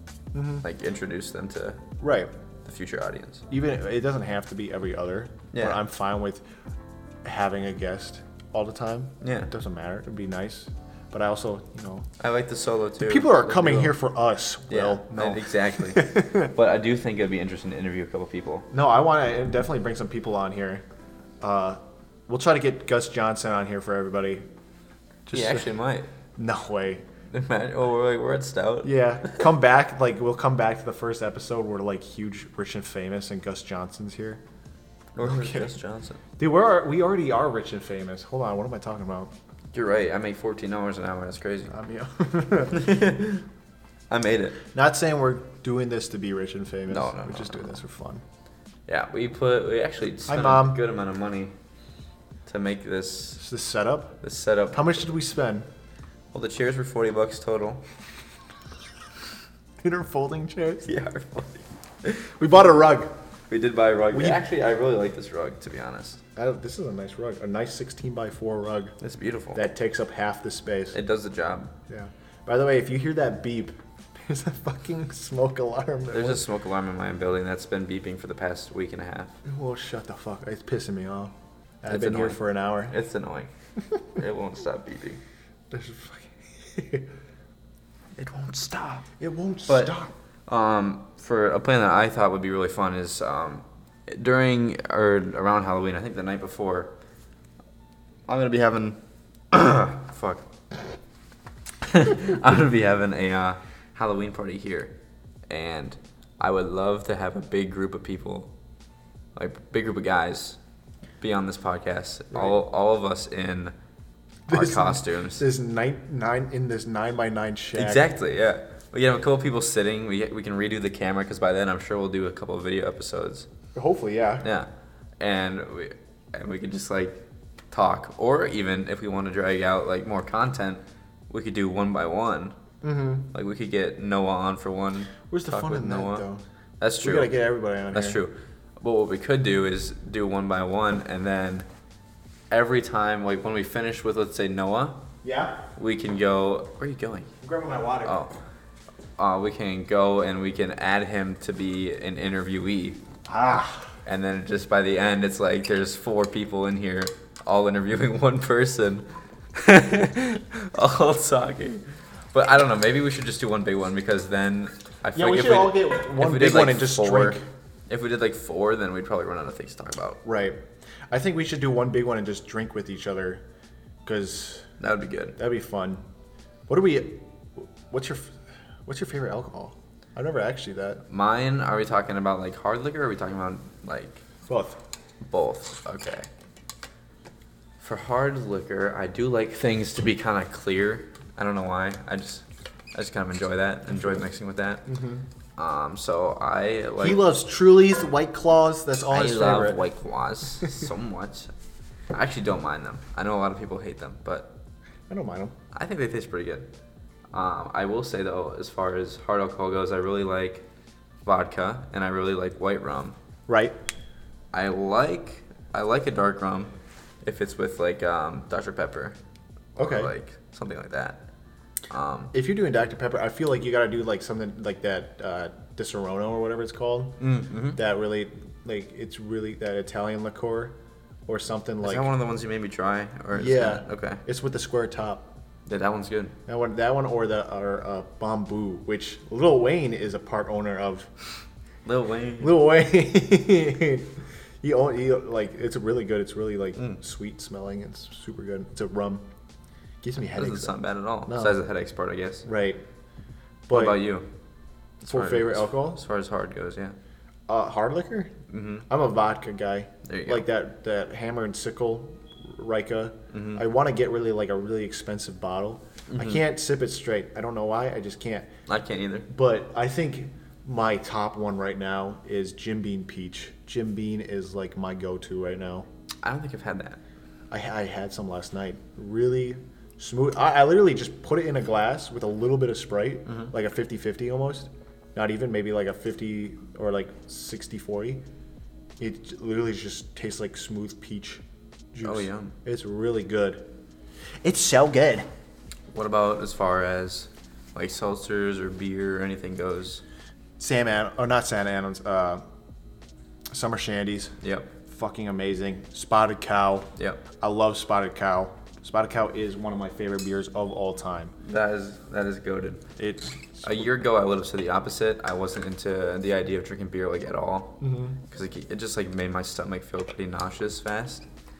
Mm-hmm. like introduce them to right. the future audience. Even it doesn't have to be every other. But Yeah. I'm fine with having a guest all the time. Yeah. It doesn't matter. It'd be nice. But I also, you know, I like the solo too. people are The coming duo. here for us. Will. yeah, no. exactly. but I do think it'd be interesting to interview a couple people. No, I want to definitely bring some people on here. Uh, we'll try to get Gus Johnson on here for everybody. Just he actually might. No way. Imagine, oh, we're, like, we're at Stout. Yeah, come back. Like we'll come back to the first episode where like huge, rich and famous, and Gus Johnson's here. Or with Okay. Gus Johnson. Dude, we're we already are rich and famous. Hold on, what am I talking about? You're right. I make fourteen dollars an hour. That's crazy. I'm I made it. not saying we're doing this to be rich and famous. No, no, we're no, just no, doing no. this for fun. Yeah, we put. We actually spent Mom. a good amount of money to make this Is this setup? this setup. How much did we spend? Well, the chairs were 40 bucks total. Peter folding chairs. Yeah, We bought a rug. we did buy a rug. We- actually, I really like this rug, to be honest. Uh, This is a nice rug, a nice 16 by 4 rug It's beautiful. that takes up half the space. it does the job. Yeah. By the way, if you hear that beep, there's a fucking smoke alarm. That There's a went- smoke alarm in my building that's been beeping for the past week and a half. Well, shut the fuck. It's pissing me off. I've It's been here annoying. for an hour. It's annoying. it won't stop beeping. There's a fucking. It won't stop. it won't But- stop. Um, for a plan that I thought would be really fun is um, during or around Halloween, I think the night before, I'm gonna be having. fuck. I'm gonna be having a uh, Halloween party here, and I would love to have a big group of people, like big group of guys, be on this podcast. All all of us in our This- costumes. This nine nine in this nine by nine shack. Exactly. Yeah. We can have a couple people sitting. We we can redo the camera because by then I'm sure we'll do a couple of video episodes. Hopefully, yeah. Yeah, and we and we could just like talk, or even if we want to drag out like more content, we could do one by one. Mm-hmm. Like we could get Noah on for one. Where's the talk fun with in that though? That's true. We gotta get everybody on That's here. true. But what we could do is do one by one, and then every time, like when we finish with, let's say Noah, Yeah. we can go. Where are you going? I'm grabbing my water. Oh. Uh, we can go and we can add him to be an interviewee. Ah. And then just by the end, it's like there's four people in here, all interviewing one person, all talking. But I don't know. Maybe we should just do one big one because then I feel Yeah, like we if should we, all get if one we big did like one and just four, drink. If we did like four, then we'd probably run out of things to talk about. Right. I think we should do one big one and just drink with each other, cause That would be good. that'd be fun. What do we? What's your What's your favorite alcohol? I've never actually that. Mine? Are we talking about like hard liquor? Or are we talking about like Both. Both. Okay. For hard liquor, I do like things to be kind of clear. I don't know why. I just, I just kind of enjoy that. Enjoy mixing with that. Um. So I like. he loves Truly's, White Claws. That's all I his love favorite. White Claws so much. I actually don't mind them. I know a lot of people hate them, but I don't mind them. I think they taste pretty good. Um, I will say though, as far as hard alcohol goes, I really like vodka and I really like white rum. Right. I like I like a dark rum if it's with like um, Dr Pepper. or, Okay. Like something like that. Um, If you're doing Dr Pepper, I feel like you gotta do like something like that uh, Di Serono or whatever it's called. Mm-hmm. That really, like, it's really that Italian liqueur or something is like. that one of the ones you made me try? Or is yeah. That, okay. It's with the square top. Yeah, that one's good. That one, that one, or the or uh, Bamboo, which Lil Wayne is a part owner of. Lil Wayne. Lil Wayne. he, own, he like it's really good. It's really like Mm. sweet smelling. It's super good. It's a rum. Gives me doesn't headaches. sound bad at all. No. Besides the headaches part, I guess. Right. But What about you? As for far as- favorite As alcohol, far as hard goes, yeah. uh, hard liquor. Mm-hmm. I'm a vodka guy. There you go. like that that hammer and sickle, Rika. Mm-hmm. I want to get really like a really expensive bottle. I can't sip it straight. I don't know why. I just can't. I can't either. But I think my top one right now is Jim Bean Peach. Jim Bean is like my go-to right now. I don't think I've had that. I, I had some last night. Really smooth. I, I literally just put it in a glass with a little bit of Sprite, like a 50-50 almost. Not even, maybe like a 50 or like 60-40. It j- literally just tastes like smooth peach juice. Oh, yum. It's really good. It's so good. What about as far as like seltzers or beer or anything goes? Sam An- or not Sam Adams, uh, Summer Shandy's. Yep. fucking amazing. Spotted Cow. Yep. I love Spotted Cow. Spotted Cow is one of my favorite beers of all time. That is that is goaded. It's A year ago, I would have said the opposite. I wasn't into the idea of drinking beer like at all because it, it just like made my stomach feel pretty nauseous fast.